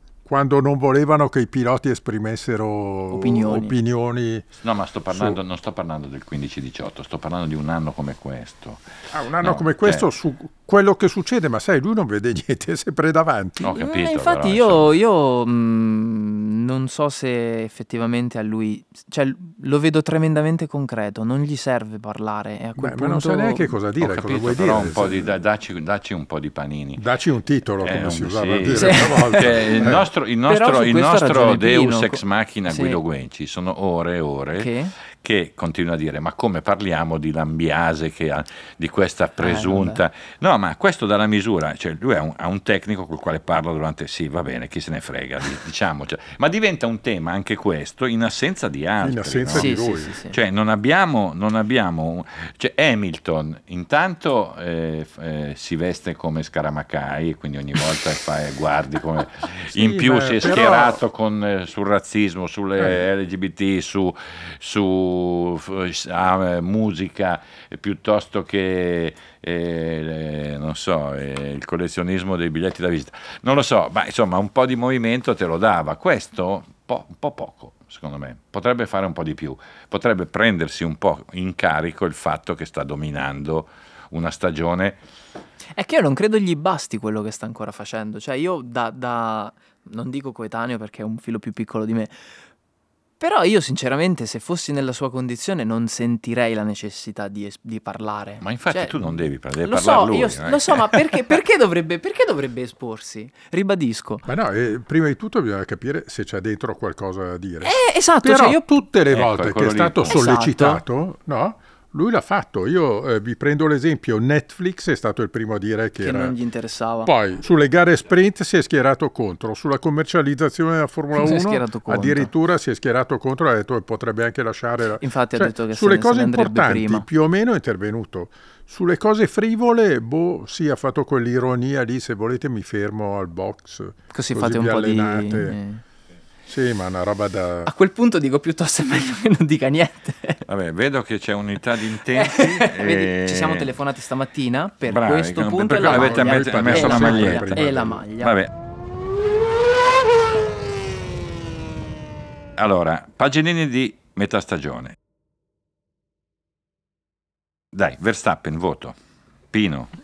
quando non volevano che i piloti esprimessero Opinioni. opinioni. No, ma sto parlando, non sto parlando del 15-18, sto parlando di un anno come questo. Ah, un anno No, come questo cioè, su quello che succede, ma sai, lui non vede niente, è sempre davanti. ho capito. Eh, infatti però, io, io, mh, non so se effettivamente a lui, cioè lo vedo tremendamente concreto, non gli serve parlare. E a Beh, quel ma non punto- sa neanche cosa insomma, dire, ho cosa capito, vuoi però dire. un po' di, se- da- dacci, dacci un po' di panini. Dacci un titolo, Eh, come un- si usava a sì. dire Sì. una volta. Eh. Cioè, il nostro, il Però nostro- su il questo ha nostro ragione Deus Pino. ex machina Sì. Guido Guenci sono ore e ore Che? che continua a dire ma come parliamo di Lambiase che ha- di questa Eh, presunta no ma questo dalla misura cioè lui ha un, ha un tecnico col quale parla durante sì va bene chi se ne frega di- diciamo cioè. ma diventa un tema anche questo in assenza di altri In assenza no? di Sì, sì, lui. sì, sì. Cioè, non abbiamo, non abbiamo un- cioè, Hamilton intanto eh, f- eh, si veste come Scaramacai, e quindi ogni volta fa, eh, guardi come... Sì, in più ma si è però- schierato con, eh, sul razzismo, sulle Eh. LGBT, su, su, f- ah, eh, musica, eh, piuttosto che, eh, eh, non so, eh, il collezionismo dei biglietti da visita. Non lo so, ma insomma un po' di movimento te lo dava. Questo po- un po' poco, secondo me. Potrebbe fare un po' di più. Potrebbe prendersi un po' in carico il fatto che sta dominando una stagione. È che io non credo gli basti quello che sta ancora facendo. Cioè, io da, da- non dico coetaneo perché è un filo più piccolo di me. Però io sinceramente se fossi nella sua condizione non sentirei la necessità di, es- di parlare. Ma infatti Cioè, tu non devi parlare, Lo devi so, parlare lui. io- eh. lo so, ma perché, perché dovrebbe, perché dovrebbe esporsi? Ribadisco. Ma no, eh, prima di tutto bisogna capire se c'è dentro qualcosa da dire. Eh, esatto, Però cioè io... tutte le Ecco, volte che quello è lì. stato Esatto. sollecitato, no, lui l'ha fatto. Io eh, vi prendo l'esempio, Netflix è stato il primo a dire che, Che era... non gli interessava. Poi sulle gare sprint si è schierato contro, sulla commercializzazione della Formula Si è 1 schierato contro. addirittura si è schierato contro e ha detto che potrebbe anche lasciare la... Infatti ha Cioè, detto che se sulle ne- se cose ne andrebbe importanti prima. più o meno è intervenuto. Sulle cose frivole, boh, sì, ha fatto quell'ironia lì, se volete mi fermo al box. Così fate un vi po' di... allenate. eh. Sì, ma una roba da... A quel punto dico piuttosto è meglio che non dica niente. Vabbè, vedo che c'è unità di intenti. e- Eh, Vedi, ci siamo telefonati stamattina per eh, Bravi, questo non- punto per e la quello avete maglia. met- E messo la maglietta. maglia, Prima e la di- maglia. Vabbè. Allora, paginini di metà stagione. Dai, Verstappen, voto. Pino,